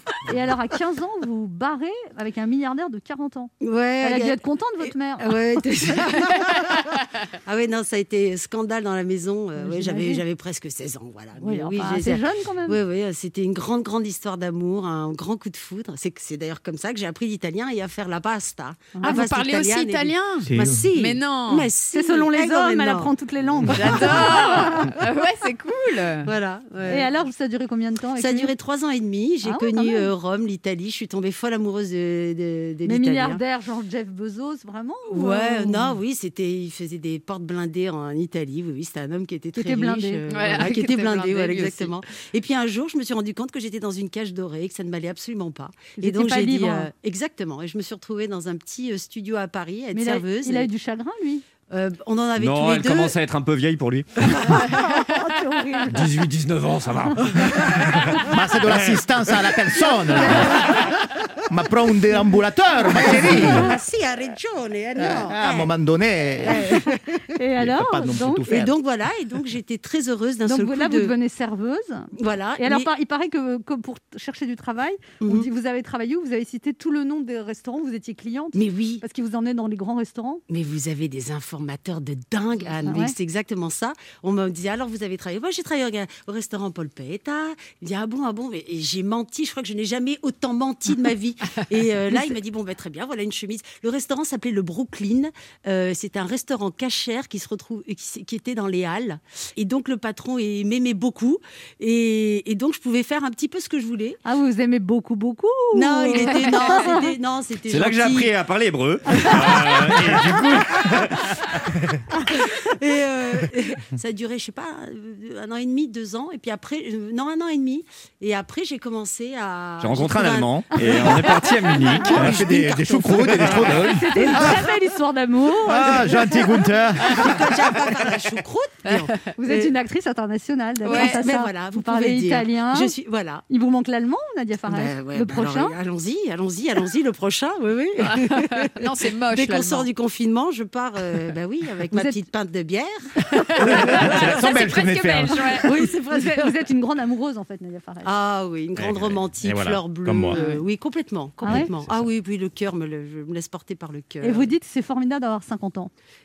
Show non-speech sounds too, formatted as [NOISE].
Et alors, à 15 ans, vous vous barrez avec un milliardaire de 40 ans. Ouais, Elle a dû y a- être contente, votre mère. Ouais, t'es- [LAUGHS] ah ouais, non, ça a été scandale dans la maison. Euh, ouais, j'avais, j'imagine. j'avais presque 16 ans, voilà. Oui, Mais enfin, j'ai- c'est jeune quand même. Oui, oui, euh, c'était une grande, grande histoire d'amour, un grand coup de foudre. C'est, que- c'est d'ailleurs comme ça que j'ai appris l'italien et à faire la pasta. Ah, La vous pasta parlez aussi italienne et- italien Bah, Mais si. Mais non. Mais C'est si. selon Eh, les non, mais hommes, elle non. apprend toutes les langues. [LAUGHS] Ah J'adore. ouais, c'est cool. Voilà. ouais. Et alors, ça a duré combien de temps avec Ça a lui duré trois ans et demi. J'ai Ah ouais, quand connu même. euh, Rome, l'Italie. Je suis tombée folle amoureuse de, de, de Mais l'italien. milliardaire, genre Jeff Bezos, vraiment ou- euh, Ouais, ou- non, oui, c'était, il faisait des portes blindées en Italie. Oui, oui, c'était un homme qui était très était riche, blindé. euh, Voilà, [LAUGHS] voilà, qui qui était était blindé, blindé, voilà, lui aussi. exactement. Et puis un jour, je me suis rendu compte que j'étais dans une cage dorée, et que ça ne m'allait absolument pas. Vous Et étiez donc pas j'ai dit, libre. euh, exactement. Et je me suis retrouvée dans un petit euh, studio à Paris, à être Mais il a, serveuse. il a Et, eu du chagrin, lui. euh, on en avait Non, tous les elle deux. [LAUGHS] commence à être un peu vieille pour lui. Oh, c'est horrible. 18, 19 ans, ça va. Ma c'est de l'assistance à la personne. [LAUGHS] là. Ma prends un déambulateur, ma chérie. Ah, Ah si, à Regione, eh, non. À un Eh. moment donné. Et alors pas non plus donc, tout fait. Et donc voilà, et donc j'étais très heureuse d'un donc seul vous- coup là, de... vous devenez serveuse. Voilà. Et alors, mais- par- il paraît que, que pour t- chercher du travail, on Mhm. dit vous avez travaillé où Vous avez cité tout le nom des restaurants où vous étiez cliente mais oui, Parce qu'ils vous emmenaient dans les grands restaurants. Mais vous avez des informateurs de dingue, Anne. Ah mais ouais c'est exactement ça. On me dit alors vous avez travaillé. Moi j'ai travaillé regarde, au restaurant Paul Peta. Il dit ah bon ah bon mais et j'ai menti. Je crois que je n'ai jamais autant menti de [LAUGHS] ma vie. Et euh, là il m'a dit bon bah, très bien voilà une chemise. Le restaurant s'appelait le Brooklyn. Euh, c'est un restaurant cachère qui se retrouve euh, qui, s- qui était dans les Halles. Et donc le patron il m'aimait beaucoup et, et donc je pouvais faire un petit peu ce que je voulais. Ah, vous aimez beaucoup, beaucoup ou- Non il était non [LAUGHS] c'était non c'était. C'est là que j'ai gentil. appris à parler hébreu. Euh, et du coup, [LAUGHS] Et euh, ça a duré, je sais pas, euh, un an et demi, deux ans. Et puis après, euh, non, un an et demi. Et après, j'ai commencé à. j'ai rencontré un trouvé Allemand [LAUGHS] et on est parti à Munich. On a fait des, des choucroutes et des strudels. C'était une [LAUGHS] très belle histoire d'amour. Ah, gentil Gunther. Quand j'arrive pas à faire la choucroute, bien. [LAUGHS] Vous êtes Et- une actrice internationale. d'abord, Ouais, ça, mais ça. voilà, vous, vous parlez pouvez dire. italien. Je suis, voilà. Il vous manque l'allemand, Nadia Farès Bah ouais, Le bah prochain alors, Allons-y, allons-y, allons-y, le prochain, oui, [LAUGHS] oui. Non, c'est moche. Dès qu'on l'allemand. sort du confinement, je pars, [LAUGHS] euh, bah oui, avec Vous ma êtes- petite pinte de bière. Ça, l'accent c'est belge qu'on venait de presque faire. belge, ouais. [LAUGHS] Oui, c'est vrai. Vous êtes- Vous êtes une grande amoureuse, en fait, Nadia Farès. Ah oui, une grande ouais, romantique, et voilà, fleur bleue. comme moi. euh, oui, complètement, Ah ouais complètement. Ah, oui, puis le cœur, me le- je me laisse porter par le cœur. Et vous dites, c'est formidable d'avoir 50 ans.